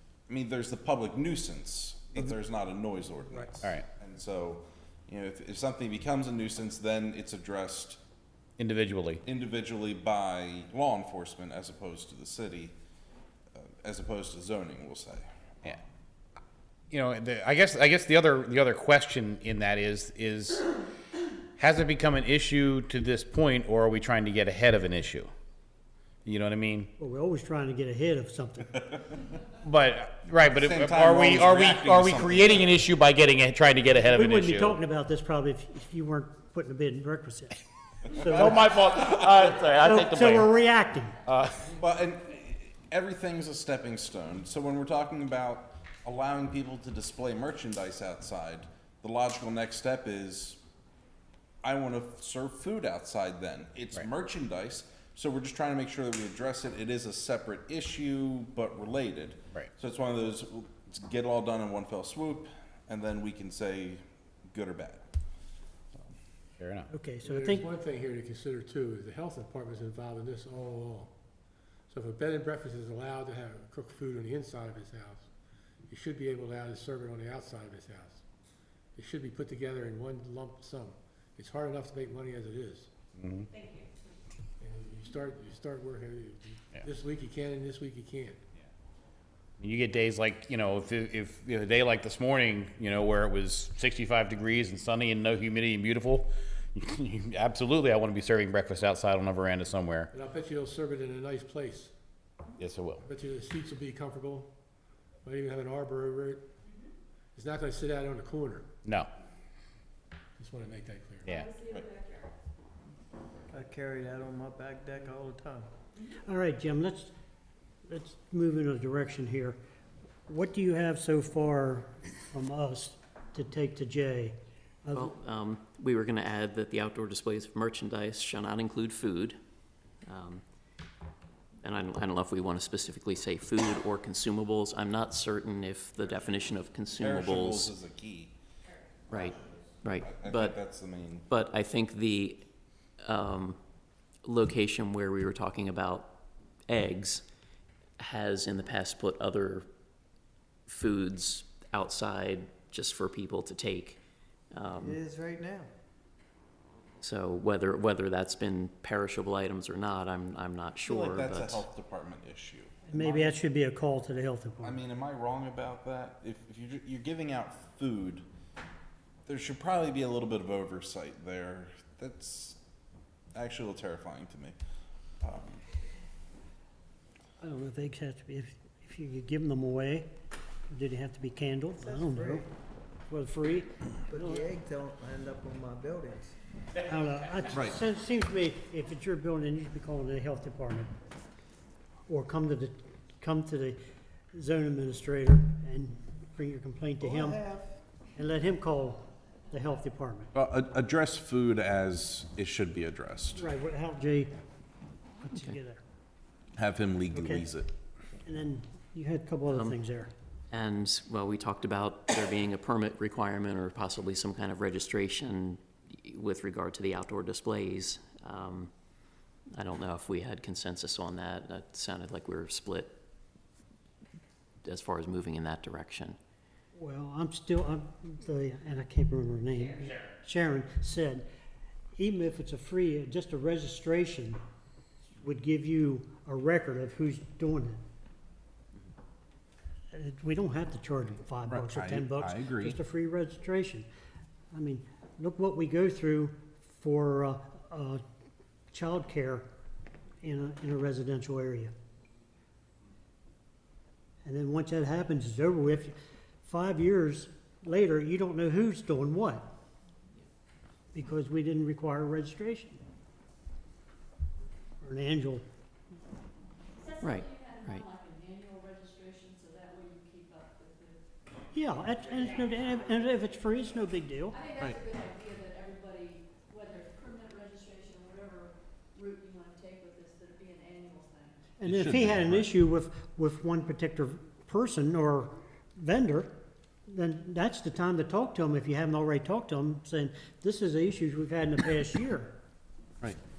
I mean, there's the public nuisance, but there's not a noise ordinance. All right. And so, you know, if, if something becomes a nuisance, then it's addressed individually. individually by law enforcement as opposed to the city, uh, as opposed to zoning, we'll say. Yeah. You know, the, I guess, I guess the other, the other question in that is, is has it become an issue to this point or are we trying to get ahead of an issue? You know what I mean? Well, we're always trying to get ahead of something. But, right, but Same it- time, are we're always we, are we, reacting are to we something. creating an issue by getting, a- trying to get ahead of We an wouldn't be issue? talking about this probably if, if you weren't putting a bid in breakfast in. Oh, my fault. Uh, sorry, I take the So so we're blame. Uh, reacting. Well, and everything's a stepping stone. So when we're talking about allowing people to display merchandise outside, the logical next step is I want to serve food outside then. It's merchandise. So we're just trying to make sure that we address it. It is a separate issue, but related. Right. So it's one of those let's get it all done in one fell swoop, and then we can say good or bad. Fair enough. Okay, so I There's think, one thing here to consider too, is the health department's involved in this all along. So if a bed and breakfast is allowed to have cooked food on the inside of his house, he should be able to allow to serve it on the outside of his house. It should be put together in one lump sum. It's hard enough to make money as it is. Thank you. And you start, you start working, you- you- Yeah. this week you can and this week you can't. You get days like, you know, if, if, you know, a day like this morning, you know, where it was sixty-five degrees and sunny and no humidity and beautiful, absolutely, I want to be serving breakfast outside on a veranda somewhere. And I bet you they'll serve it in a nice place. Yes, I will. Bet you the seats will be comfortable, might even have an arbor over it. It's not gonna sit out on the corner, No, just wanna make that clear. yeah. I carry that on my back deck all the time. all right, Jim, let's, let's move in a direction here. What do you have so far from us to take to Jay? Uh, Other- Well, um, we were gonna add that the outdoor displays of merchandise shall not include food. Um, And I don't, I don't know if we wanna specifically say food or consumables. I'm not certain if the definition of Perishables consumables. is a key. Right, right, I think but, that's the main. but I think the, um, location where we were talking about eggs has in the past put other foods outside just for people to take. It is right now. So whether, whether that's been perishable items or not, I'm, I'm not I feel sure, like that's a but health department issue. Maybe that should be a call to the health I department. mean, am I wrong about that? If, if you're, you're giving out food, there should probably be a little bit of oversight there. That's actually a little terrifying to me. I don't know if eggs have to be, if, if you could give them away, did it have to be candled? I That's don't know. free. Was free? But the egg don't end up on my buildings. I don't know. It Right. seems- seems to me, if it's your building, you should be calling the health department. Or come to the, come to the zone administrator and bring your complaint to him I have, and let him call the health department. Well, a- address food as it should be addressed. Right, what, how, Jay, put together. Have him legalize it. And then you had a couple other things there. and, well, we talked about there being a permit requirement or possibly some kind of registration with regard to the outdoor displays. Um, I don't know if we had consensus on that. That sounded like we were split as far as moving in that direction. Well, I'm still, I'm, the, and I can't remember her name. Sharon said, even if it's a free, just a registration would give you a record of who's doing it. Uh, We don't have to charge them five Right, bucks or I- ten bucks. I agree. Just a free registration. I mean, look what we go through for, uh, uh, childcare in a, in a residential area. And then once that happens, it's over with. Five years later, you don't know who's doing what because we didn't require registration. Or an annual, Right, right. yeah, that's- and it's no, and if it's free, it's no big deal. I think that's a good idea that everybody, whether it's permanent registration, whatever route you wanna take with this, that it be an annual thing. And It if should he be, had an right. issue with, with one particular person or vendor, then that's the time to talk to him, if you haven't already talked to him, saying, this is the issues we've had in the past year. Right.